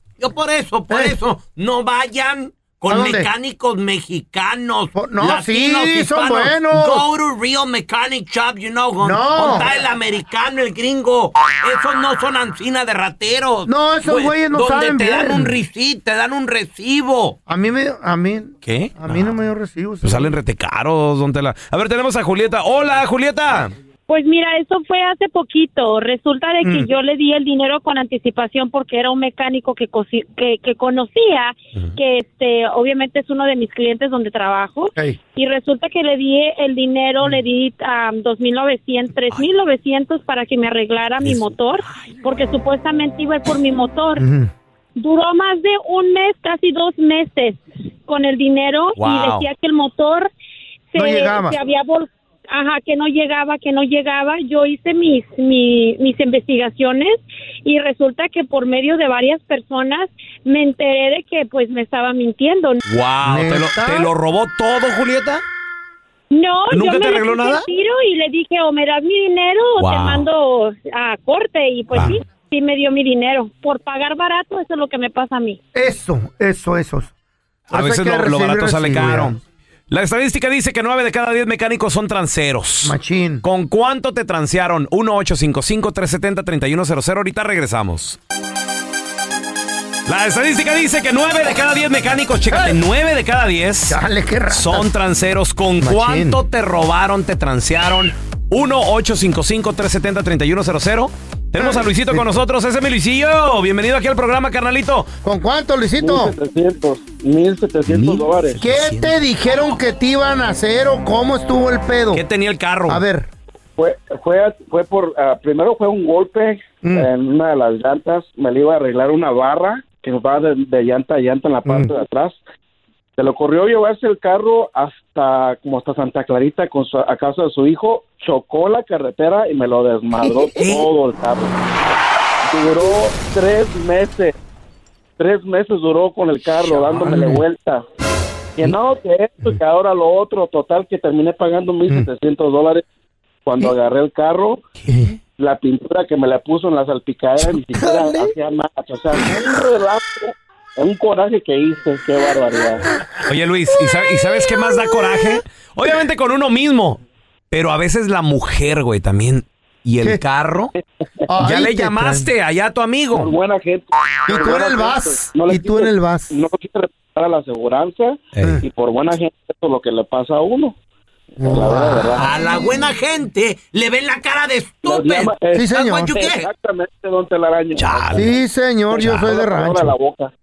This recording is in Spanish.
Yo por eso, por eso, no vayan Eh. ¿A con dónde? Oh, mecanos mexicanos. no, latinos, sí, son hispanos. buenos. Go to real mechanic shop, you know, con, No. con está el americano, el gringo. Esos no son ancina de rateros. No, esos Güey, güeyes no donde saben te dan bien. un receipt, te dan un recibo. A mí me, a mí, ¿Qué? a mí no me dio recibo. Pues salen rete caros, don Tela. A ver, tenemos a Julieta. Hola, Julieta. Pues mira, eso fue hace poquito. Resulta de que Mm. yo le di el dinero con anticipación porque era un mecánico que, cosi- que, que conocía, que este, obviamente es uno de mis clientes donde trabajo. Y resulta que le di el dinero, le di um, 2.900, 3.900 para que me arreglara mi motor, porque supuestamente iba a ir por mi motor. Duró más de un mes, casi dos meses con el dinero y Wow. decía que el motor se, No llegaba. se había vol- ajá, que no llegaba, que no llegaba. Yo hice mis, mi- mis investigaciones y resulta que por medio de varias personas me enteré de que pues me estaba mintiendo. Wow, te lo, te lo robó todo, Julieta. No, ¿Nunca yo te me arregló le puse nada? el tiro y le dije o me das mi dinero o te Wow. mando a corte y pues Ah. Wow. sí, sí me dio mi dinero. Por pagar barato, eso es lo que me pasa a mí. Eso, eso, eso. A Eso veces hay que lo, lo recibir, barato sale recibir. caro. La estadística dice que 9 de cada 10 mecánicos son tranceros. Machín. ¿Con cuánto te transearon? 1-855-370-3100. Ahorita regresamos. La estadística dice que 9 de cada 10 mecánicos, chécate, 9 de cada 10 son tranceros. ¿Con Machín. cuánto te robaron, te transearon? 1-855-370-3100. Tenemos a Luisito con nosotros. Ese es mi Luisillo. Bienvenido aquí al programa, carnalito. ¿Con cuánto, Luisito? 1700, 1700 dólares. ¿Qué te dijeron que te iban a hacer o cómo estuvo el pedo? ¿Qué tenía el carro? A ver. Fue, fue, fue por, ah, primero fue un golpe en una de las llantas, me le iba a arreglar una barra que va de, de llanta a llanta en la parte Mm. de atrás. Se le ocurrió llevarse el carro hasta como hasta Santa Clarita con su- a casa de su hijo, chocó la carretera y me lo desmadró todo el carro. Duró tres meses, tres meses duró con el carro dándomele vueltas. Que no, que esto, que ahora lo otro, total que terminé pagando Mm. 1.700 dólares cuando agarré el carro. La pintura que me la puso en la salpicadera ni siquiera hacía nada. O sea, un relajo, un coraje que hice, qué barbaridad. Oye Luis, ¿y, sa- y sabes qué más da coraje? Obviamente con uno mismo, pero a veces la mujer, güey, también ¿Y el carro? ya Ay, le te llamaste allá a tu amigo. Por Pues buena gente. Y Por tú en buena el gente. bus. No le Y tú quise- en el bus. No le quise respetar a la aseguranza. Y por buena gente, eso es lo que le pasa a uno. La verdad, la verdad. A la buena gente le ven la cara de estúpido. Sí, ¿Sabes señor. what you get? Exactamente, don Telaraño. Sí, señor, yo soy de rancho.